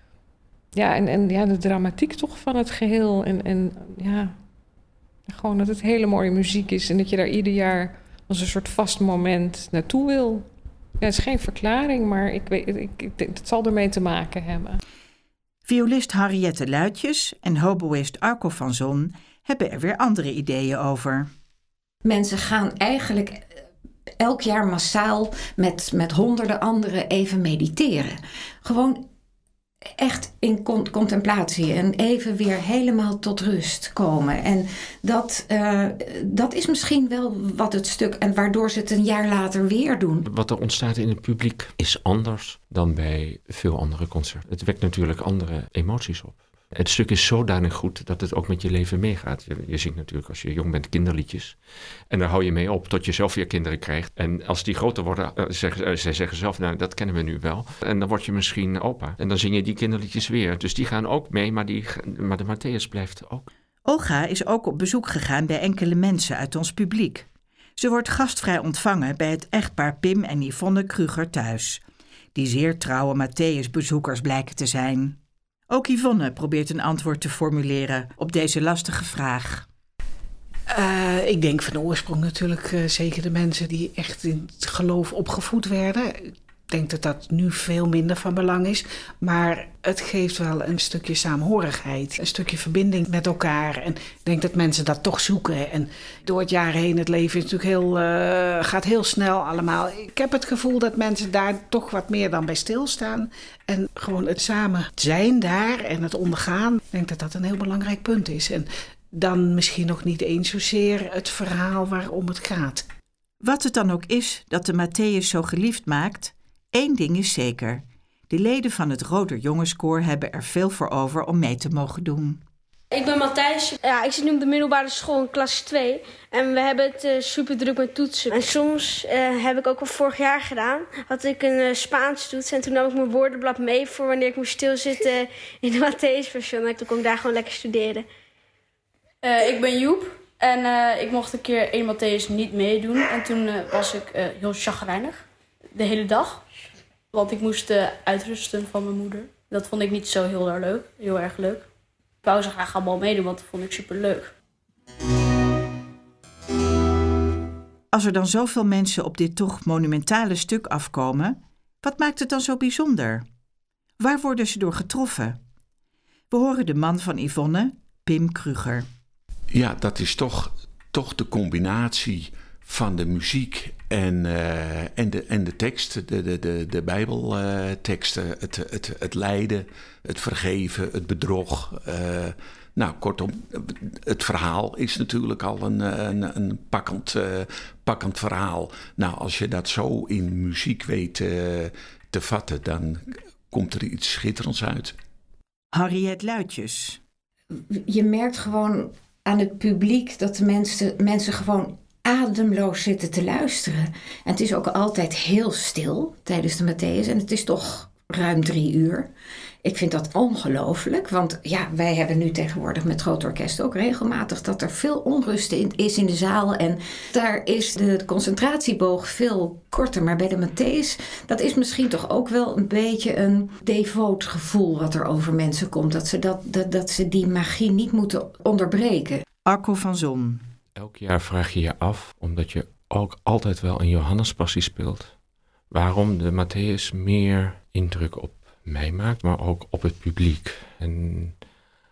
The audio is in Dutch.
Ja, en, en ja, de dramatiek toch van het geheel. En, en ja, gewoon dat het hele mooie muziek is en dat je daar ieder jaar als een soort vast moment naartoe wil. Ja, het is geen verklaring, maar ik weet, ik, het zal ermee te maken hebben. Violist Henriette Luitjes en hoboïst Arco van Zon hebben er weer andere ideeën over. Mensen gaan eigenlijk eh, elk jaar massaal met, met honderden anderen even mediteren. Gewoon echt in con- contemplatie en even weer helemaal tot rust komen. En dat, uh, dat is misschien wel wat het stuk, en waardoor ze het een jaar later weer doen. Wat er ontstaat in het publiek is anders dan bij veel andere concerten. Het wekt natuurlijk andere emoties op. Het stuk is zodanig goed dat het ook met je leven meegaat. Je, je zingt natuurlijk als je jong bent kinderliedjes. En daar hou je mee op tot je zelf weer kinderen krijgt. En als die groter worden, uh, zeggen, uh, zij zeggen zelf, nou dat kennen we nu wel. En dan word je misschien opa. En dan zing je die kinderliedjes weer. Dus die gaan ook mee, maar, die, maar de Matthäus blijft ook. Olga is ook op bezoek gegaan bij enkele mensen uit ons publiek. Ze wordt gastvrij ontvangen bij het echtpaar Pim en Yvonne Kruger thuis. Die zeer trouwe Matthäus-bezoekers blijken te zijn. Ook Yvonne probeert een antwoord te formuleren op deze lastige vraag. Uh, ik denk van de oorsprong natuurlijk uh, zeker de mensen die echt in het geloof opgevoed werden. Denk dat dat nu veel minder van belang is. Maar het geeft wel een stukje saamhorigheid, een stukje verbinding met elkaar. En ik denk dat mensen dat toch zoeken. En door het jaar heen, het leven is natuurlijk heel, uh, gaat heel snel allemaal. Ik heb het gevoel dat mensen daar toch wat meer dan bij stilstaan. En gewoon het samen zijn daar en het ondergaan. Ik denk dat dat een heel belangrijk punt is. En dan misschien nog niet eens zozeer het verhaal waarom het gaat. Wat het dan ook is dat de Matthäus zo geliefd maakt, één ding is zeker. De leden van het Roder Jongenskoor hebben er veel voor over om mee te mogen doen. Ik ben Matthijs. Ja, ik zit nu op de middelbare school in klas 2. En we hebben het uh, super druk met toetsen. En soms uh, heb ik ook al vorig jaar gedaan. Had ik een uh, Spaans toets. En toen nam ik mijn woordenblad mee voor wanneer ik moest stilzitten in de Matthäus-version. En toen kon ik daar gewoon lekker studeren. Uh, ik ben Joep en uh, ik mocht een keer 1 Matthäus niet meedoen. En toen uh, was ik heel chagrijnig, de hele dag. Want ik moest uitrusten van mijn moeder. Dat vond ik niet zo heel erg leuk, heel erg leuk. Ik wou ze graag allemaal meedoen, want dat vond ik super leuk. Als er dan zoveel mensen op dit toch monumentale stuk afkomen, wat maakt het dan zo bijzonder? Waar worden ze door getroffen? We horen de man van Yvonne, Pim Kruger. Ja, dat is toch, toch de combinatie van de muziek en, uh, en, de, en de tekst, de, de, de, de Bijbelteksten, uh, het, het, het lijden, het vergeven, het bedrog. Uh, nou, kortom, het verhaal is natuurlijk al een, een, een pakkend, pakkend verhaal. Nou, als je dat zo in muziek weet te vatten, dan komt er iets schitterends uit. Harriet Luitjes. Je merkt gewoon aan het publiek dat de mensen, mensen gewoon ademloos zitten te luisteren. En het is ook altijd heel stil tijdens de Matthäus. En het is toch ruim drie uur. Ik vind dat ongelooflijk, want ja, wij hebben nu tegenwoordig met groot orkest ook regelmatig dat er veel onrust is in de zaal. En daar is de concentratieboog veel korter. Maar bij de Matthäus, dat is misschien toch ook wel een beetje een devoot gevoel wat er over mensen komt. Dat ze, dat, dat, dat ze die magie niet moeten onderbreken. Arco van Zon. Elk jaar vraag je je af, omdat je ook altijd wel een Johannespassie speelt, waarom de Matthäus meer indruk op mij maakt, maar ook op het publiek. En